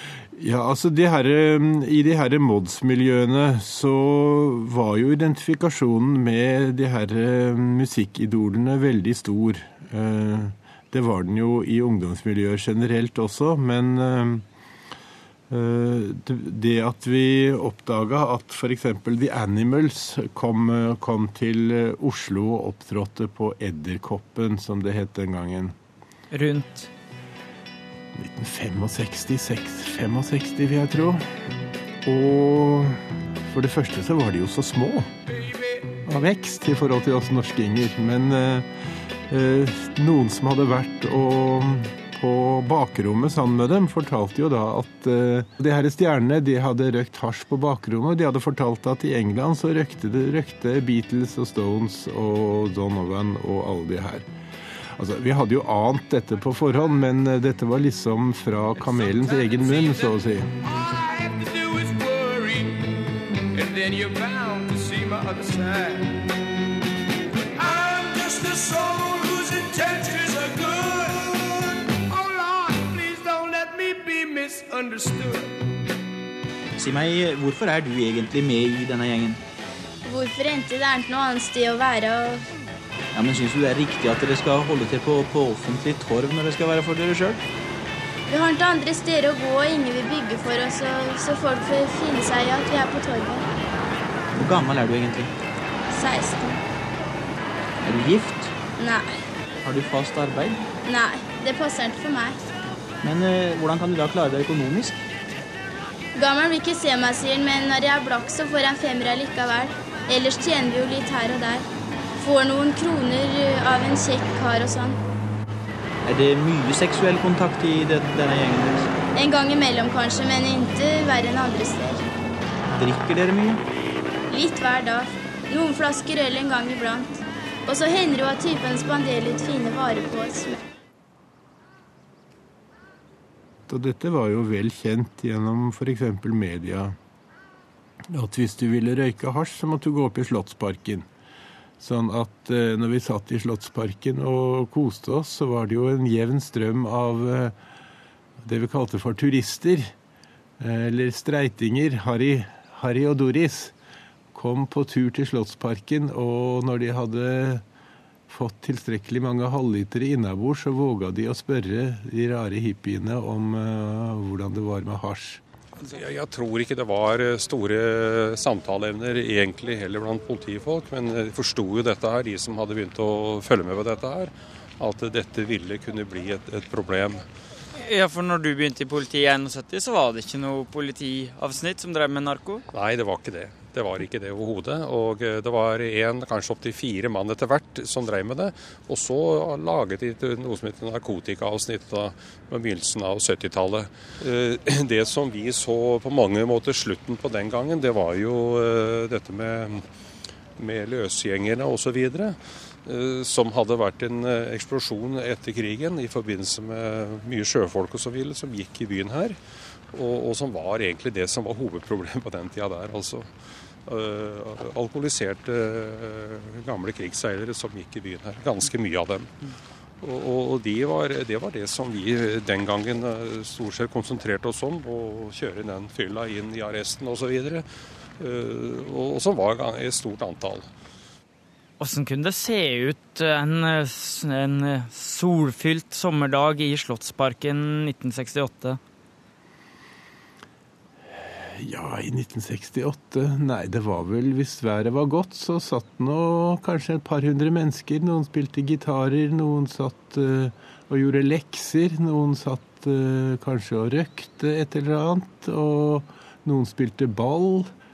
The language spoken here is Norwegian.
Ja, altså de her, I de her mods-miljøene så var jo identifikasjonen med de her musikkidolene veldig stor. Eh, det var den jo i ungdomsmiljøer generelt også, men eh, Eh, det at vi oppdaga at f.eks. The Animals kom, kom, til eh, Oslo og opptrådte på Edderkoppen, som det het den gangen. Rundt? 1965, 65 vil jeg tro. Og for det første så var de jo så små av vekst i forhold til oss norskinger. Men eh, noen som hadde vært og på bakrommet sammen med dem, fortalte jo da at uh, de her stjernene de hadde røkt hasj på bakrommet. og De hadde fortalt at i England så røkte, det, røkte Beatles og Stones og Donovan og alle de her. Altså, Vi hadde jo ant dette på forhånd, men eh, dette var liksom fra kamelens egen munn, så å si. Then you're bound to see my other side. I'm just a soul whose intentions Si meg, hvorfor er du egentlig med i denne gjengen? Hvorfor endte det er ikke noe annet sted å være? og Ja, men Syns du det er riktig at dere skal holde til på, på offentlig torv når det skal være for dere sjøl? Vi har ikke andre steder å gå, og ingen vil bygge for oss, og, så folk får finne seg i at vi er på torvet. Hvor gammel er du egentlig? 16. Er du gift? Nei. Har du fast arbeid? Nei, det passer ikke for meg. Men eh, hvordan kan du da klare deg økonomisk? Gammelen vil ikke se meg, sier han, men når jeg er blakk, så får jeg en femmer likevel. Ellers tjener vi jo litt her og der. Får noen kroner uh, av en kjekk kar og sånn. Er det mye seksuell kontakt i det, denne gjengen deres? En gang imellom kanskje, men ikke verre enn andre steder. Drikker dere mye? Litt hver dag. Noen flasker øl en gang iblant. Og så hender det jo at typen spanderer litt fine varer på oss. Og dette var jo vel kjent gjennom f.eks. media. At hvis du ville røyke hasj, så måtte du gå opp i Slottsparken. Sånn at eh, når vi satt i Slottsparken og koste oss, så var det jo en jevn strøm av eh, det vi kalte for turister. Eh, eller streitinger. Harry, Harry og Doris kom på tur til Slottsparken, og når de hadde fått tilstrekkelig mange halvlitere innabords, så våga de å spørre de rare hippiene om uh, hvordan det var med hasj. Altså, Jeg, jeg tror ikke det var eh, store samtaleevner egentlig heller blant politifolk, men de forsto jo dette her, de som hadde begynt å følge med på dette her, at dette ville kunne bli et, et problem. Ja, for når du begynte i politiet i 71, så var det ikke noe politiavsnitt som drev med narko? Nei, det var ikke det. Det var ikke det overhodet. Og eh, det var én, kanskje opptil fire mann etter hvert som drev med det. Og så laget de noe som het narkotikaavsnitt med begynnelsen av 70-tallet. Eh, Det som vi så på mange måter slutten på den gangen, det var jo eh, dette med, med løsgjengerne osv. Som hadde vært en eksplosjon etter krigen i forbindelse med mye sjøfolk og så videre som gikk i byen her. Og, og som var egentlig det som var hovedproblemet på den tida der. altså. Uh, alkoholiserte uh, gamle krigsseilere som gikk i byen her. Ganske mye av dem. Og, og, og de var, det var det som vi den gangen uh, stort sett konsentrerte oss om. Å kjøre den fylla inn i arresten osv. Uh, og, og som var et stort antall. Åssen kunne det se ut en, en solfylt sommerdag i Slottsparken 1968? Ja, i 1968 Nei, det var vel Hvis været var godt, så satt nå kanskje et par hundre mennesker. Noen spilte gitarer, noen satt uh, og gjorde lekser. Noen satt uh, kanskje og røkte et eller annet. Og noen spilte ball.